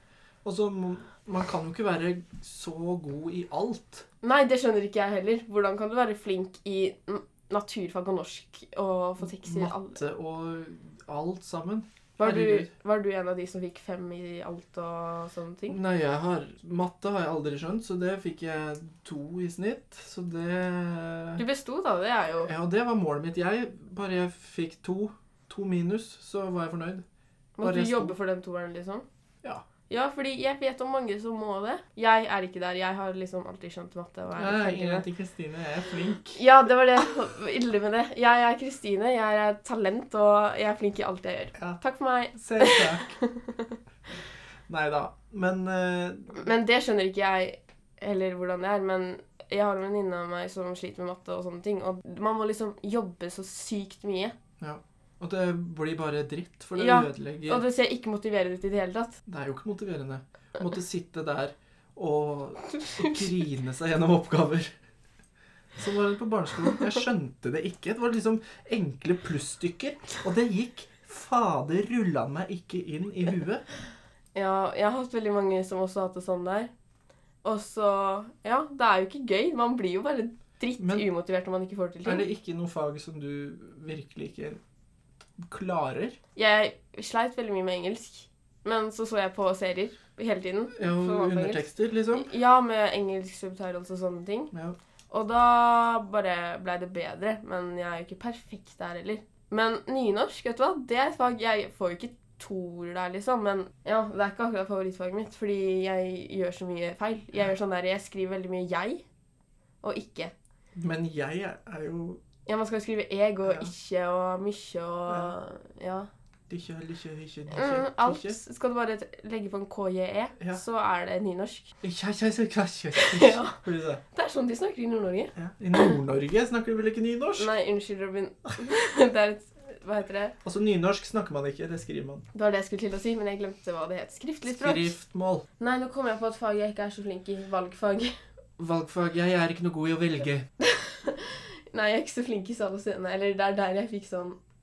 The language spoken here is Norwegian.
Og så må- Man kan jo ikke være så god i alt. Nei, det skjønner ikke jeg heller. Hvordan kan du være flink i n- naturfag og norsk og få seks i alle Matte og alt sammen. var du, herregud. var du en av de som fikk fem i alt og sånne ting? Nei, jeg har Matte har jeg aldri skjønt, så det fikk jeg to i snitt. Så det Du besto, da. Det er jo Ja, og det var målet mitt. Jeg bare jeg fikk to, to minus, så var jeg fornøyd. Måtte bare du sto. jobbe for den toeren, liksom? Ja. Ja, fordi jeg vet om mange som må det. Jeg er ikke der. Jeg har liksom alltid skjønt matte. og er litt Jeg er flinkere. ingen til Kristine. Jeg er flink. Ja, det var det ille med det. Jeg er Kristine. Jeg er talent, og jeg er flink i alt jeg gjør. Ja. Takk for meg. Selv takk. Nei da. Men eh, Men det skjønner ikke jeg heller hvordan det er. Men jeg har en venninne av meg som sliter med matte og sånne ting. Og man må liksom jobbe så sykt mye. Og det blir bare dritt, for det Ja, ødelegger Og det ser ikke motiverende ut i det hele tatt. Det er jo ikke motiverende. Å måtte sitte der og, og grine seg gjennom oppgaver. Sånn var det på barneskolen. Jeg skjønte det ikke. Det var liksom enkle plusstykker. Og det gikk fader rullan meg ikke inn i huet. Ja, jeg har hatt veldig mange som også har hatt det sånn der. Og så Ja, det er jo ikke gøy. Man blir jo bare dritt Men- umotivert når man ikke får til Er ting. det ikke noe fag som du virkelig ikke klarer? Jeg sleit veldig mye med engelsk. Men så så jeg på serier hele tiden. Ja, Som var på undertekster, liksom? Ja, med engelsk subtitles og sånne ting. Ja. Og da bare blei det bedre, men jeg er jo ikke perfekt der heller. Men nynorsk, vet du hva, det er et fag Jeg får jo ikke toer der, liksom, men ja, det er ikke akkurat favorittfaget mitt, fordi jeg gjør så mye feil. Jeg gjør sånn der, jeg skriver veldig mye 'jeg' og 'ikke'. Men jeg er jo Ja, Man skal jo skrive 'eg' og Ja. 'ikke' og 'mykje' og ja. ikke, ikke, ikke, Mm, ikke, alt. ikke. Skal du bare legge på en 'kje', Ja. så er det nynorsk. Ja, ja, ja, ja, ja. Ja. Blir det sånn. Det er sånn de snakker i Nord-Norge. Ja. I Nord-Norge snakker du vel ikke nynorsk? Nei, unnskyld, Robin. det er et Hva heter det? Altså, nynorsk snakker man ikke, det skriver man. Det var det jeg skulle til å si, men jeg glemte hva det het. Skriftlig språk. Skriftmål. Nei, nå kom jeg på et fag jeg ikke er så flink i. Valgfag. Valgfag. Jeg er ikke noe god i å velge. Nei, jeg er ikke så flink i sal og scene. Eller det er der jeg fikk sånn